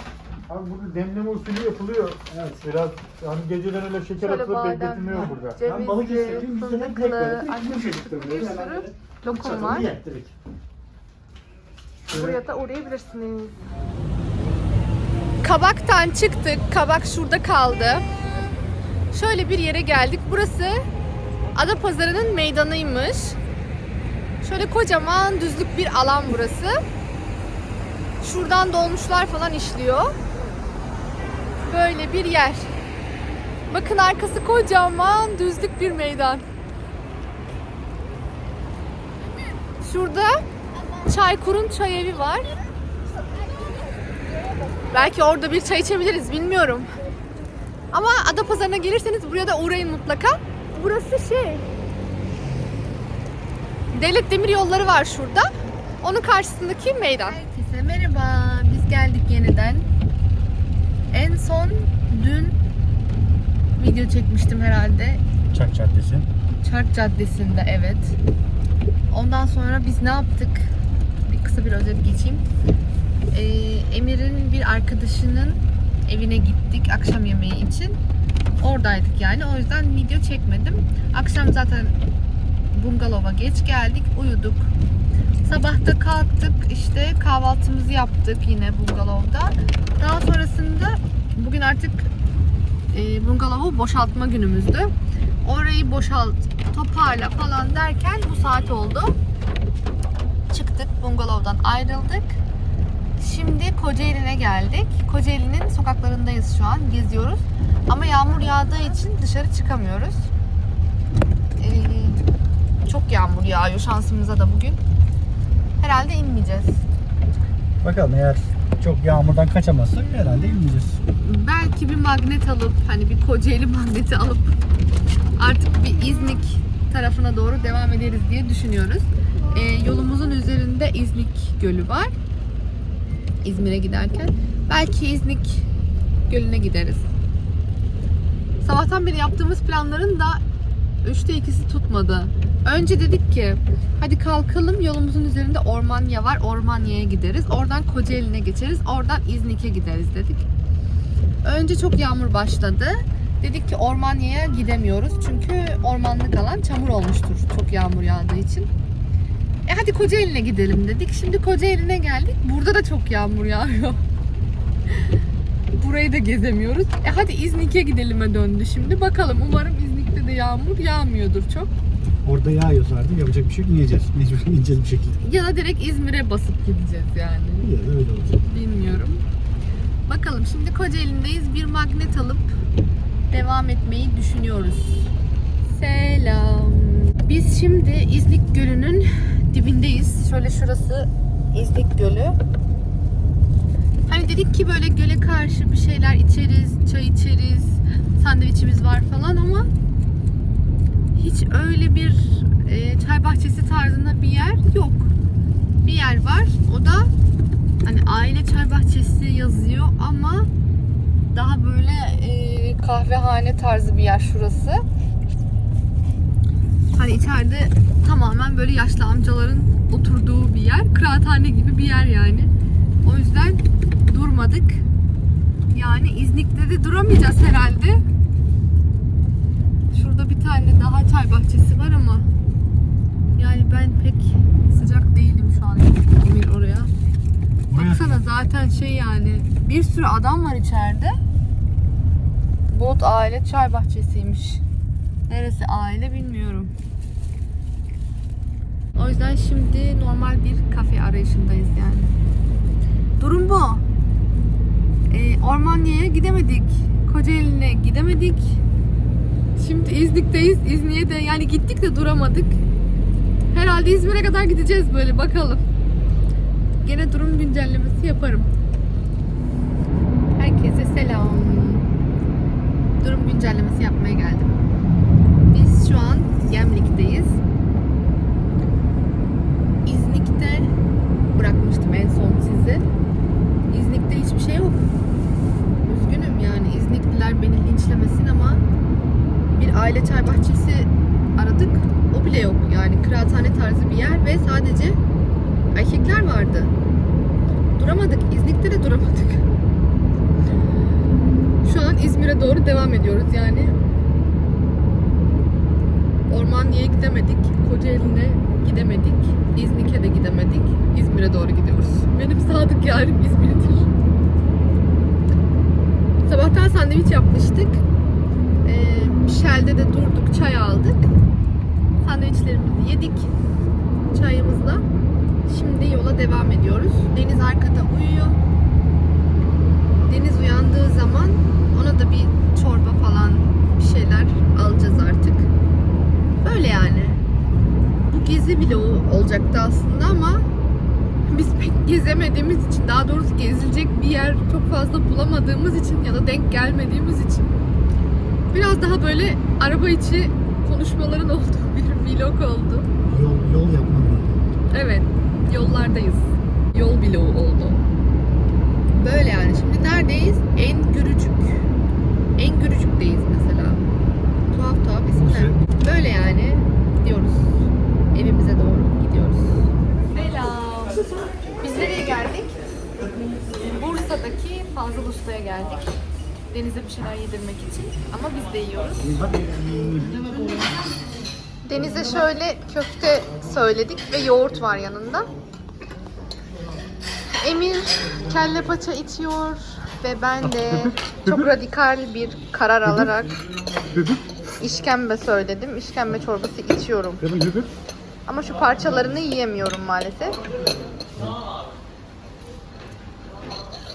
Abi burada demleme usulü yapılıyor. Evet. Biraz hani geceden öyle şeker Şöyle atılıp badem, bekletilmiyor burada. Ben balık cevizli, istedim, bizde de direkt fındıklı, böyle, direkt annem yumuşacık fıstıklı böyle. bir Hemen sürü Lokum var. Ye, direkt. Buraya da uğrayabilirsiniz. Kabaktan çıktık. Kabak şurada kaldı. Şöyle bir yere geldik. Burası Adapazarı'nın meydanıymış. Şöyle kocaman düzlük bir alan burası. Şuradan dolmuşlar falan işliyor. Böyle bir yer. Bakın arkası kocaman düzlük bir meydan. Şurada Çaykur'un çay evi var. Belki orada bir çay içebiliriz bilmiyorum. Ama Adapazarı'na gelirseniz buraya da uğrayın mutlaka. Burası şey... Devlet Demir Yolları var şurada. Onun karşısındaki meydan. Herkese merhaba. Biz geldik yeniden. En son dün video çekmiştim herhalde. Çak Caddesi. Çark Caddesi'nde evet. Ondan sonra biz ne yaptık? Bir kısa bir özet geçeyim. Ee, Emir'in bir arkadaşının evine gittik akşam yemeği için. Oradaydık yani. O yüzden video çekmedim. Akşam zaten bungalova geç geldik. Uyuduk. Sabahta kalktık. işte kahvaltımızı yaptık yine bungalovda. Daha sonrasında bugün artık e, bungalovu boşaltma günümüzdü. Orayı boşalt, toparla falan derken bu saat oldu. Çıktık bungalovdan ayrıldık. Şimdi Kocaeli'ne geldik. Kocaeli'nin sokaklarındayız şu an. Geziyoruz. Ama yağmur yağdığı için dışarı çıkamıyoruz. Ee, çok yağmur yağıyor şansımıza da bugün. Herhalde inmeyeceğiz. Bakalım eğer çok yağmurdan kaçamazsak herhalde inmeyeceğiz. belki bir magnet alıp hani bir Kocaeli magneti alıp artık bir İznik tarafına doğru devam ederiz diye düşünüyoruz. Ee, yolumuzun üzerinde İznik Gölü var. İzmir'e giderken. Belki İznik Gölü'ne gideriz. Sabahtan beri yaptığımız planların da üçte ikisi tutmadı. Önce dedik ki hadi kalkalım yolumuzun üzerinde Ormanya var. Ormanya'ya gideriz. Oradan Kocaeli'ne geçeriz. Oradan İznik'e gideriz dedik. Önce çok yağmur başladı. Dedik ki Ormanya'ya gidemiyoruz. Çünkü ormanlık alan çamur olmuştur çok yağmur yağdığı için. E hadi Kocaeli'ne gidelim dedik. Şimdi Kocaeli'ne geldik. Burada da çok yağmur yağıyor. Burayı da gezemiyoruz. E hadi İznik'e gidelime döndü şimdi. Bakalım umarım İznik'te de yağmur yağmıyordur çok. Orada yağıyorsa artık yapacak bir şey yok. İneceğiz. Mecbur ineceğiz bir şekilde. Ya da direkt İzmir'e basıp gideceğiz yani. Ya da öyle olacak. Bilmiyorum. Bakalım şimdi Kocaeli'ndeyiz. Bir magnet alıp devam etmeyi düşünüyoruz. Selam. Biz şimdi İznik Gölü'nün dibindeyiz. Şöyle şurası İznik Gölü. Hani dedik ki böyle göle karşı bir şeyler içeriz, çay içeriz, sandviçimiz var falan ama hiç öyle bir e, çay bahçesi tarzında bir yer yok. Bir yer var. O da hani aile çay bahçesi yazıyor ama daha böyle e, kahvehane tarzı bir yer şurası. Hani içeride tamamen böyle yaşlı amcaların oturduğu bir yer. Kıraathane gibi bir yer yani. O yüzden durmadık. Yani İznik'te de duramayacağız herhalde. Şurada bir tane daha çay bahçesi var ama yani ben pek sıcak değilim şu an Emir oraya. Baksana zaten şey yani bir sürü adam var içeride. Bot aile çay bahçesiymiş. Neresi aile bilmiyorum. O yüzden şimdi normal bir kafe arayışındayız yani. Durum bu. Ee, Ormanya'ya gidemedik. Kocaeli'ne gidemedik. Şimdi İznik'teyiz. İznik'e de yani gittik de duramadık. Herhalde İzmir'e kadar gideceğiz böyle bakalım. Gene durum güncellemesi yaparım. Herkese selam. Durum güncellemesi yapmaya geldim. Biz şu an Gemlik'teyiz. İznik'te bırakmıştım en son sizi. İznik'te hiçbir şey yok. Üzgünüm yani İznikliler beni linçlemesin ama bir aile çay bahçesi aradık. O bile yok yani kıraathane tarzı bir yer ve sadece erkekler vardı. Duramadık. İznik'te de duramadık. Şu an İzmir'e doğru devam ediyoruz yani. Ormanlı'ya gidemedik. Kocaeli'ne gidemedik. İznik'e de gidemedik. İzmir'e doğru gidiyoruz. Benim sadık yarim İzmir'dir. Sabahtan sandviç yapmıştık. Ee, Shell'de de durduk, çay aldık. Sandviçlerimizi yedik çayımızla. Şimdi yola devam ediyoruz. Deniz arkada uyuyor. Deniz uyandığı zaman ona da bir çorba falan bir şeyler alacağız artık. Böyle yani. Gezi vlogu olacaktı aslında ama biz pek gezemediğimiz için, daha doğrusu gezilecek bir yer çok fazla bulamadığımız için ya da denk gelmediğimiz için biraz daha böyle araba içi konuşmaların olduğu bir vlog oldu. Yol, yol yapmak. Evet, yollardayız. Yol vlogu oldu. Böyle yani. Şimdi neredeyiz? En Gürücük. En Gürücük'teyiz mesela. Tuhaf tuhaf isimler. Böyle yani. Gidiyoruz. Evimize doğru gidiyoruz. Selam. Biz nereye geldik? Bursa'daki Fazıl Usta'ya geldik. Deniz'e bir şeyler yedirmek için. Ama biz de yiyoruz. Deniz'e şöyle köfte söyledik ve yoğurt var yanında. Emir kelle paça içiyor ve ben de çok radikal bir karar alarak işkembe söyledim. İşkembe çorbası içiyorum. Ama şu parçalarını yiyemiyorum maalesef.